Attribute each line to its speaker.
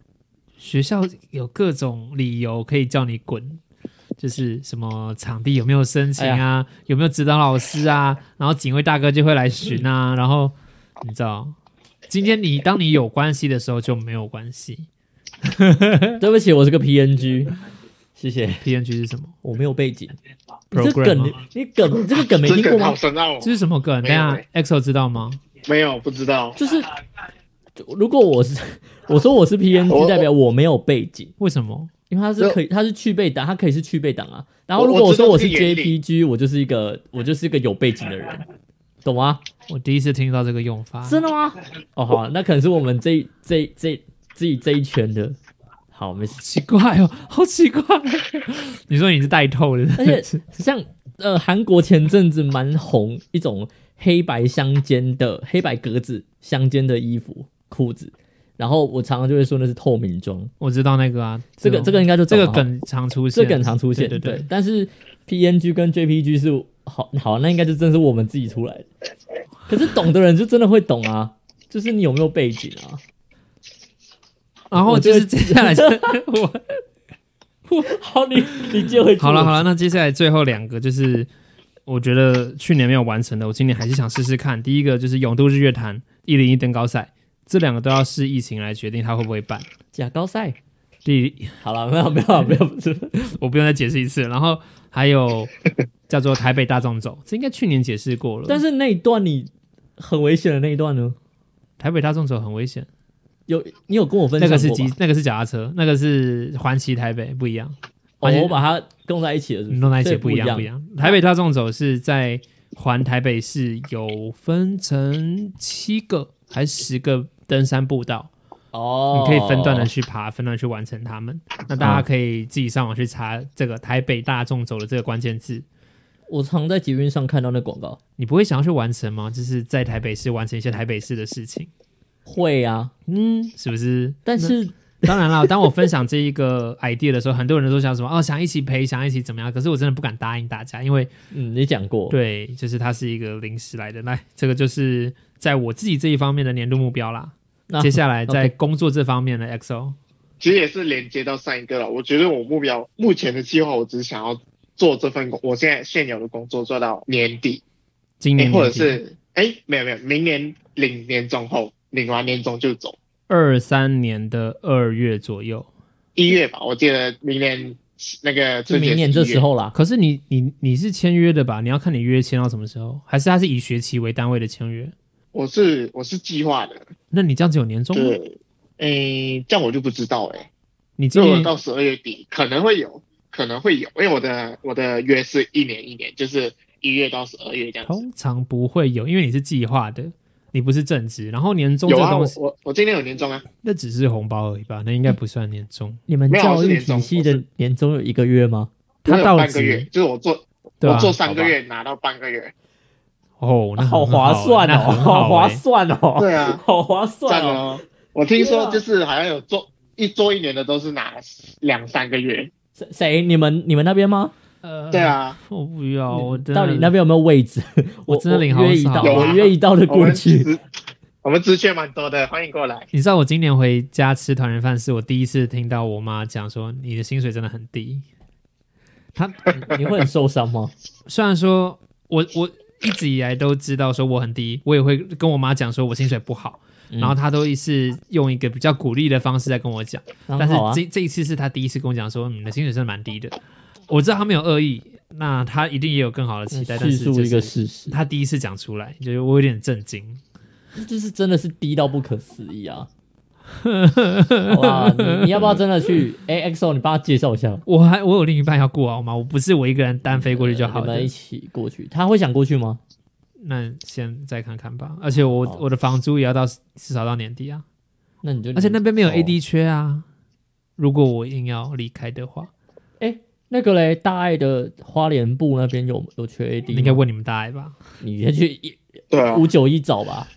Speaker 1: 学校有各种理由可以叫你滚，就是什么场地有没有申请啊，有没有指导老师啊，然后警卫大哥就会来巡啊，然后你知道，今天你当你有关系的时候就没有关系。
Speaker 2: 对不起，我是个 PNG，谢谢，
Speaker 1: PNG 是什么？
Speaker 2: 我没有背景。你这
Speaker 1: Program
Speaker 2: 梗
Speaker 1: 吗，
Speaker 2: 你梗，你这个梗没
Speaker 3: 这
Speaker 2: 听过
Speaker 3: 个好
Speaker 2: 吗？
Speaker 3: 深奥哦
Speaker 1: 这，是什么梗？
Speaker 3: 没
Speaker 1: 等一
Speaker 3: 有
Speaker 1: 下 EXO 知道吗？
Speaker 3: 没有不知道。
Speaker 2: 就是，就如果我是我说我是 PNG，
Speaker 3: 我
Speaker 2: 代表我没有背景。
Speaker 1: 为什么？
Speaker 2: 因为它是可以，它是具备档，它可以是具备档啊。然后
Speaker 3: 我
Speaker 2: 如果我
Speaker 3: 我知道
Speaker 2: 说我是
Speaker 3: 这个原理
Speaker 2: JPG，我就是一个我就是一个有背景的 人，懂吗？
Speaker 1: 我第一次听到这个用法。
Speaker 2: 真的吗？哦，好啊、那可能是我们这这这自己这一圈的。好，没 事。
Speaker 1: 奇怪哦，好奇 怪！你说你是带透的，
Speaker 2: 而且像呃，韩国前阵子蛮红一种黑白相间的黑白格子相间的衣服裤子，然后我常常就会说那是透明装。
Speaker 1: 我知道那个啊，
Speaker 2: 这个
Speaker 1: 种
Speaker 2: 这个应该就
Speaker 1: 这
Speaker 2: 懂
Speaker 1: 个
Speaker 2: 了
Speaker 1: 梗常出现，
Speaker 2: 这梗常出现，
Speaker 1: 对对对
Speaker 2: 但是 PNG 跟 JPG 是好好，那应该就真是我们自己出来的。可是懂的人就真的会懂啊，就是你有没有背景啊？
Speaker 1: 然后
Speaker 2: 我
Speaker 1: 就是
Speaker 2: 觉
Speaker 1: 接下 来就是我
Speaker 2: 好，你你接 回去
Speaker 1: 好了好了，那接下来最后两个就是我觉得去年没有完成的，我今年还是想试试看。第一个就是永渡日月潭一零一登高赛，这两个都要视疫情来决定它会不会办。
Speaker 2: 假高赛。
Speaker 1: 第
Speaker 2: 好了，没有没有没有，不是
Speaker 1: 我不用再解释一次。然后还有叫做台北大众走，这应该去年解释过了。
Speaker 2: 但
Speaker 1: 是
Speaker 2: 是那一段你很危险的那一段呢？
Speaker 1: 台北大众走很危险，
Speaker 2: 有你有跟我分
Speaker 1: 那
Speaker 2: 享过
Speaker 1: 个是
Speaker 2: 吧
Speaker 1: 机，那个是脚踏车，那个是环骑台北，不一样。
Speaker 2: 哦
Speaker 1: 而且
Speaker 2: 我把它弄在一起了是不是，
Speaker 1: 弄在一
Speaker 2: 所
Speaker 1: 起
Speaker 2: 以不
Speaker 1: 一
Speaker 2: 样
Speaker 1: 不一。样。台北大众走是在环台北市，有分成七个还是十个登山步道，
Speaker 2: 哦
Speaker 1: 你，可以分段的去爬，分段去完成它们。那大家可以自己上网去查这个台北大众走的这个关键字。
Speaker 2: 我常在捷运上看到那广告，
Speaker 1: 你不会想要去完成吗？就是在台北市完成一些台北市的事情，
Speaker 2: 会啊，
Speaker 1: 嗯，是不是？
Speaker 2: 但是
Speaker 1: 当然了，当我分享这一个 idea 的时候，很多人都想什么哦，想一起陪，想一起怎么样？可是我真的不敢答应大家，因为
Speaker 2: 嗯，你讲过，
Speaker 1: 对，就是它是一个临时来的。来，这个就是在我自己这一方面的年度目标 啦。
Speaker 3: 啊
Speaker 2: 那
Speaker 1: 接下来在
Speaker 2: OK
Speaker 1: 工作这方面的 XO，
Speaker 3: 其实也是连接到上一个了。我觉得我目标目前的计划，我只是想要做这份工，我现在现有的工作做到年底，
Speaker 1: 今
Speaker 2: 嗯
Speaker 3: 哎
Speaker 1: 年
Speaker 3: 或者是哎，没有没有，明年领年终后，领完年终就走，
Speaker 1: 二三年的二月左右。
Speaker 3: 一月吧，我记得明年那个
Speaker 2: 就
Speaker 3: 春节
Speaker 2: 明年
Speaker 3: 是一
Speaker 2: 这
Speaker 3: 月
Speaker 2: 时候啦。
Speaker 1: 可是你你你是签约的吧？你要看你约签到什么时候，还是它是以学期为单位的签约？
Speaker 3: 我是我是计划的，
Speaker 1: 那你这样子有年
Speaker 2: 哦
Speaker 1: 终吗？
Speaker 3: 对，诶，这样我就不知道诶，
Speaker 1: 你今
Speaker 3: 如果
Speaker 1: 年
Speaker 3: 到十二月底可能会有，可能会有，因为我的我的约是一年一年，就是一月到十二月这样子。
Speaker 1: 通常不会有，因为你是计划的，你不是正职。然后年终这
Speaker 3: 有
Speaker 1: 个
Speaker 3: 啊，
Speaker 1: 东
Speaker 3: 我
Speaker 1: 西，
Speaker 3: 我我今年有年终啊，
Speaker 1: 那只是红包而已吧？那应该不算年终。
Speaker 2: 你们
Speaker 3: 没有
Speaker 2: 教
Speaker 3: 是
Speaker 2: 育
Speaker 3: 年终
Speaker 2: 体系的年终有一个月吗？
Speaker 1: 他
Speaker 3: 我有
Speaker 1: 到
Speaker 3: 半个
Speaker 1: 职
Speaker 3: 月，就是我做
Speaker 1: 对啊吧
Speaker 3: 我？做三个月拿到半个月，
Speaker 1: 哦， 那很
Speaker 2: 好划算
Speaker 1: 那
Speaker 2: 哦，
Speaker 1: 很好欸
Speaker 2: 划算哦，
Speaker 3: 对啊
Speaker 2: 好划算
Speaker 3: 赞
Speaker 2: 哦。
Speaker 3: 哦！我听
Speaker 2: 对啊
Speaker 3: 说就是好像有做一做一年的都是拿两三个月，
Speaker 2: 谁谁？你们你们那边吗？
Speaker 1: 呃，
Speaker 3: 对，啊，
Speaker 1: 我不要，我真的
Speaker 2: 到底那边有没有位置？
Speaker 1: 我
Speaker 2: 我
Speaker 1: 真的领好
Speaker 2: 我约一
Speaker 1: 少
Speaker 2: 道，
Speaker 3: 有
Speaker 2: 我
Speaker 3: 啊
Speaker 2: 约一道的
Speaker 3: 我
Speaker 2: 过
Speaker 3: 们
Speaker 2: 去。
Speaker 3: 职我们职缺蛮多的，欢迎过来。
Speaker 1: 你知道我今年回家吃团圆饭，是我第一次听到我妈讲说你的薪水真的很低。她
Speaker 2: 你会很受伤吗？
Speaker 1: 虽然说我我一直以来都知道说我很低，我也会跟我妈讲说我薪水不好，
Speaker 2: 嗯
Speaker 1: 然后她都一是用一个比较鼓励的方式在跟我讲，但
Speaker 2: 很
Speaker 1: 是
Speaker 2: 好啊
Speaker 1: 这这一次是她第一次跟我讲说嗯你的薪水真的蛮低的。我知道她没有恶意，那她一定也有更好的期待，但
Speaker 2: 叙
Speaker 1: 是就
Speaker 2: 述一
Speaker 1: 是
Speaker 2: 个事实，
Speaker 1: 她第一次讲出来，就是我有点震惊。
Speaker 2: 就是真的是低到不可思议 啊！好吧，你你要不要真的去？哎，XO，你帮他介绍一下，
Speaker 1: 我还我有另一半要顾好吗？我不是我一个人单飞过去就好
Speaker 2: 嗯你
Speaker 1: 了
Speaker 2: 们一。起过去。他会想过去吗？
Speaker 1: 那先再看看吧。而且我
Speaker 2: 好
Speaker 1: 我的房租也要到至少到年底啊，
Speaker 2: 那你就
Speaker 1: 而且那边没有
Speaker 2: 哦
Speaker 1: AD 缺啊。如果我硬要离开的话，
Speaker 2: 那个嘞，大爱的花莲部那边有有缺 AD，吗
Speaker 1: 应该问你们大爱吧。
Speaker 2: 你先去一
Speaker 3: 对啊
Speaker 2: 五九一找吧。